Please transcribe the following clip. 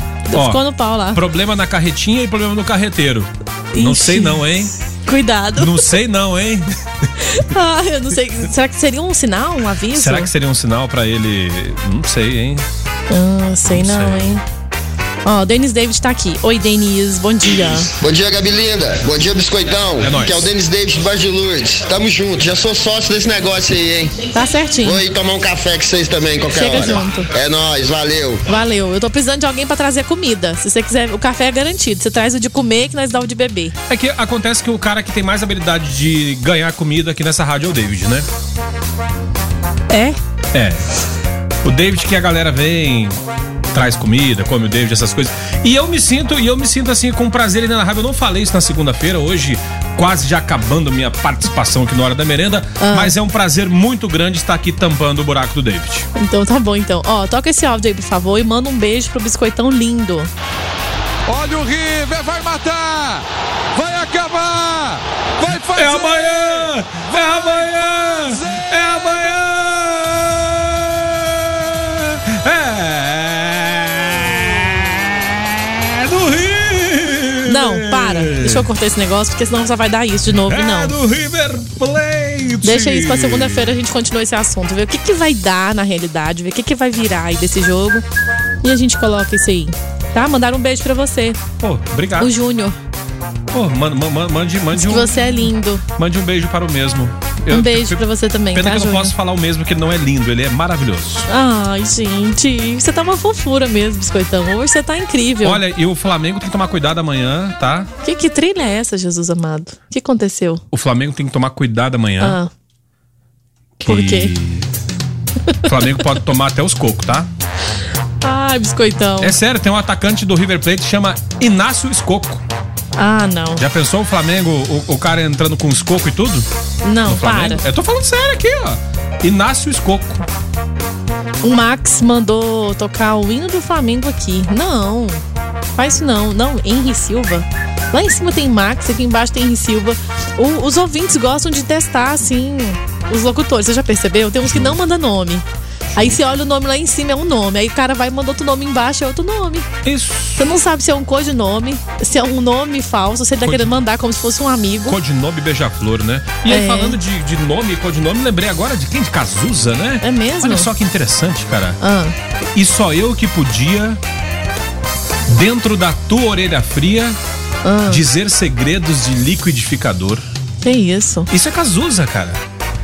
Ó, ficou no pau lá. Problema na carretinha e problema no carreteiro. Não é. Ixi. sei não, hein? Cuidado. Não sei não, hein? Ah, eu não sei. Será que seria um sinal, um aviso? Será que seria um sinal pra ele? Não sei, hein? Ah, sei não, Não sei. hein? Ó, o Denis David tá aqui. Oi, Denis, bom dia. Bom dia, Gabi Linda. Bom dia, Biscoitão. É nóis. que é o Denis David de Barra de Lourdes. Tamo junto. Já sou sócio desse negócio aí, hein? Tá certinho. Vou ir tomar um café com vocês também qualquer Chega hora. junto. É nóis, valeu. Valeu. Eu tô precisando de alguém pra trazer comida. Se você quiser, o café é garantido. Você traz o de comer que nós dá o de beber. É que acontece que o cara que tem mais habilidade de ganhar comida aqui nessa rádio é o David, né? É? É. O David que a galera vem, traz comida, come o David, essas coisas. E eu me sinto, e eu me sinto assim com prazer ainda na raiva. Eu não falei isso na segunda-feira, hoje quase já acabando minha participação aqui no Hora da Merenda, mas é um prazer muito grande estar aqui tampando o buraco do David. Então tá bom, então. Ó, toca esse áudio aí, por favor, e manda um beijo pro biscoitão lindo. Olha o River, vai matar! Vai acabar! Vai fazer! É amanhã! É amanhã! É amanhã! É do River! Não, para. Deixa eu cortar esse negócio, porque senão só vai dar isso de novo. e É Não. do River Plate! Deixa isso pra segunda-feira a gente continua esse assunto, ver o que, que vai dar na realidade, ver o que, que vai virar aí desse jogo. E a gente coloca isso aí. Tá? Mandar um beijo pra você, Pô, obrigado. o Júnior. Pô, man- man- man- mande, mande, Diz que um, você é lindo. mande um beijo para o mesmo. Um beijo pra você também, tá, Pena que eu não Júnior? posso falar o mesmo, que ele não é lindo, ele é maravilhoso. Ai, gente, você tá uma fofura mesmo, biscoitão. Hoje você tá incrível. Olha, e o Flamengo tem que tomar cuidado amanhã, tá? Que, que trilha é essa, Jesus amado? O que aconteceu? O Flamengo tem que tomar cuidado Ah, amanhã. por quê? O Flamengo pode tomar até os cocos, tá? ai, biscoitão. É sério, tem um atacante do River Plate que chama Inácio Escoco. Ah, não. Já pensou o Flamengo, o, o cara entrando com escoco e tudo? Não, para. Flamengo? é Eu tô falando sério aqui, ó. Inácio Escoco. O Max mandou tocar o hino do Flamengo aqui. Não, faz isso não. Não, Henri Silva. Lá em cima tem Max, aqui embaixo tem Henri Silva. O- os ouvintes gostam de testar, assim, os locutores. Você já percebeu? Tem uns que não mandam nome. Aí você olha o nome lá em cima, é um nome. Aí o cara vai e manda outro nome embaixo, é outro nome. Isso. Você não sabe se é um codinome, se é um nome falso, se ele tá Cod- querendo mandar como se fosse um amigo. Codinome Beija-Flor, né? E aí, É. falando de, de nome e codinome, lembrei agora de quem? De Cazuza, né? É mesmo? Olha só que interessante, cara. Ah, E só eu que podia, dentro da tua orelha fria, ah, dizer segredos de liquidificador. que isso. Isso é Cazuza, cara.